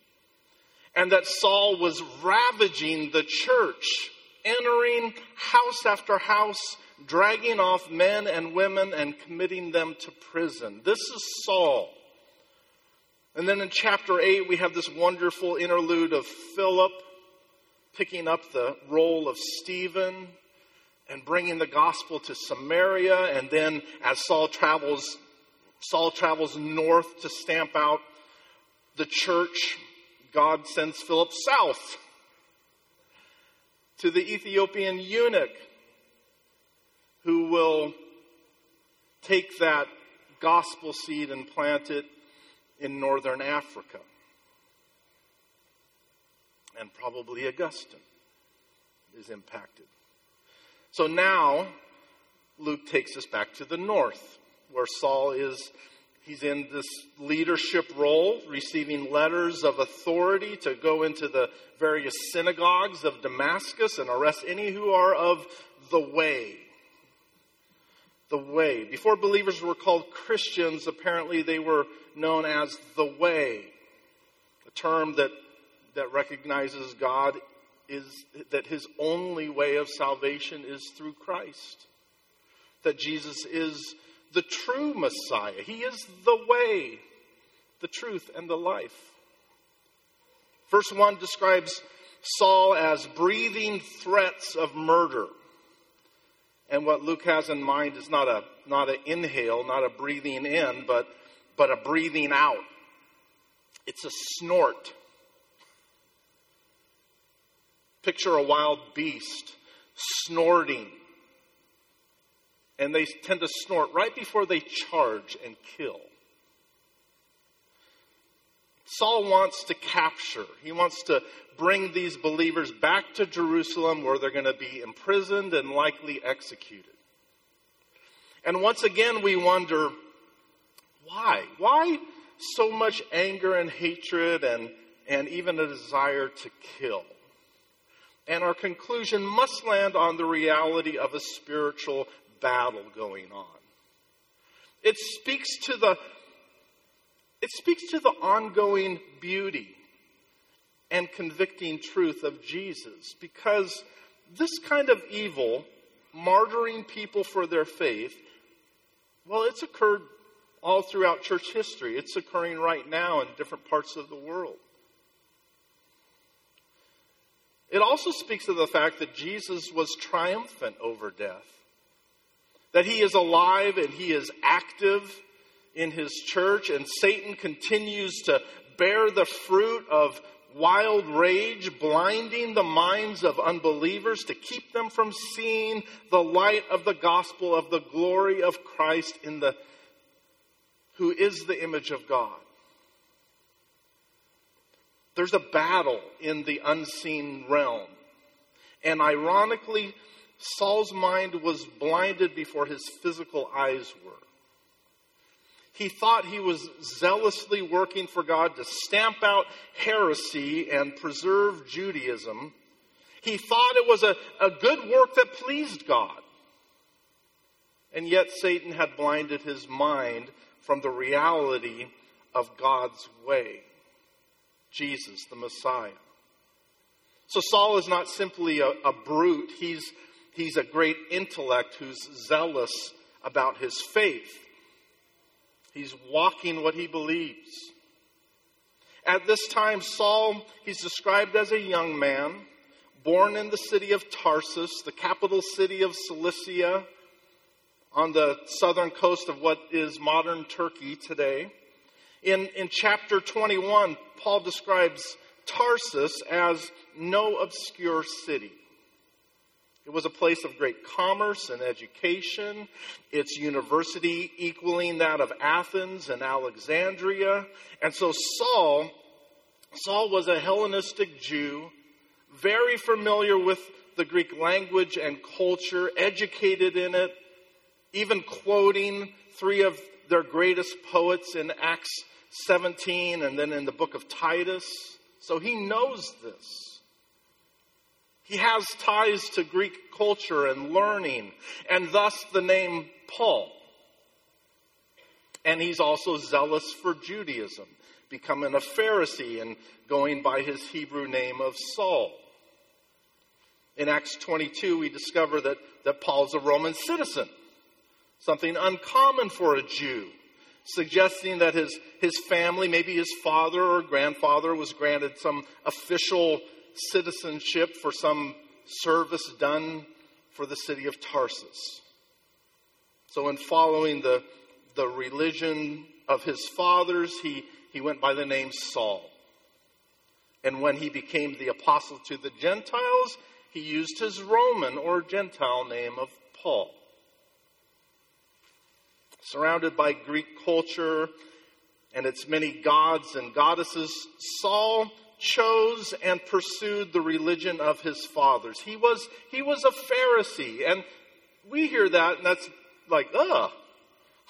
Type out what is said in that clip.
and that Saul was ravaging the church, entering house after house, dragging off men and women and committing them to prison. This is Saul. And then in chapter 8, we have this wonderful interlude of Philip picking up the role of Stephen and bringing the gospel to Samaria. And then as Saul travels, Saul travels north to stamp out the church God sends Philip south to the Ethiopian eunuch who will take that gospel seed and plant it in northern Africa. And probably Augustine is impacted. So now, Luke takes us back to the north, where Saul is He's in this leadership role, receiving letters of authority to go into the various synagogues of Damascus and arrest any who are of the way. The way. Before believers were called Christians, apparently they were known as the way, a term that, that recognizes God is that his only way of salvation is through Christ. That Jesus is the true Messiah. He is the way, the truth, and the life. Verse 1 describes Saul as breathing threats of murder. And what Luke has in mind is not a not an inhale, not a breathing in, but but a breathing out. It's a snort. Picture a wild beast snorting and they tend to snort right before they charge and kill. Saul wants to capture, he wants to bring these believers back to Jerusalem where they're going to be imprisoned and likely executed. And once again, we wonder why? Why so much anger and hatred and, and even a desire to kill? And our conclusion must land on the reality of a spiritual battle going on. It speaks to the it speaks to the ongoing beauty and convicting truth of Jesus because this kind of evil, martyring people for their faith, well, it's occurred all throughout church history. It's occurring right now in different parts of the world. It also speaks of the fact that Jesus was triumphant over death, that he is alive and he is active in his church, and Satan continues to bear the fruit of wild rage, blinding the minds of unbelievers to keep them from seeing the light of the gospel of the glory of Christ in the who is the image of God. There's a battle in the unseen realm. And ironically, Saul's mind was blinded before his physical eyes were. He thought he was zealously working for God to stamp out heresy and preserve Judaism. He thought it was a, a good work that pleased God. And yet Satan had blinded his mind from the reality of God's way. Jesus, the Messiah. So Saul is not simply a, a brute, he's, he's a great intellect who's zealous about his faith. He's walking what he believes. At this time, Saul, he's described as a young man, born in the city of Tarsus, the capital city of Cilicia, on the southern coast of what is modern Turkey today. In, in chapter 21, Paul describes Tarsus as no obscure city. It was a place of great commerce and education, its university equaling that of Athens and Alexandria. And so Saul, Saul was a Hellenistic Jew, very familiar with the Greek language and culture, educated in it, even quoting three of their greatest poets in Acts 17 and then in the book of Titus. So he knows this. He has ties to Greek culture and learning, and thus the name Paul. And he's also zealous for Judaism, becoming a Pharisee and going by his Hebrew name of Saul. In Acts 22, we discover that, that Paul's a Roman citizen, something uncommon for a Jew suggesting that his, his family, maybe his father or grandfather, was granted some official citizenship for some service done for the city of Tarsus. So, in following the, the religion of his fathers, he, he went by the name Saul. And when he became the apostle to the Gentiles, he used his Roman or Gentile name of Paul surrounded by Greek culture and its many gods and goddesses, Saul chose and pursued the religion of his fathers. He was, he was a Pharisee. And we hear that and that's like, ugh.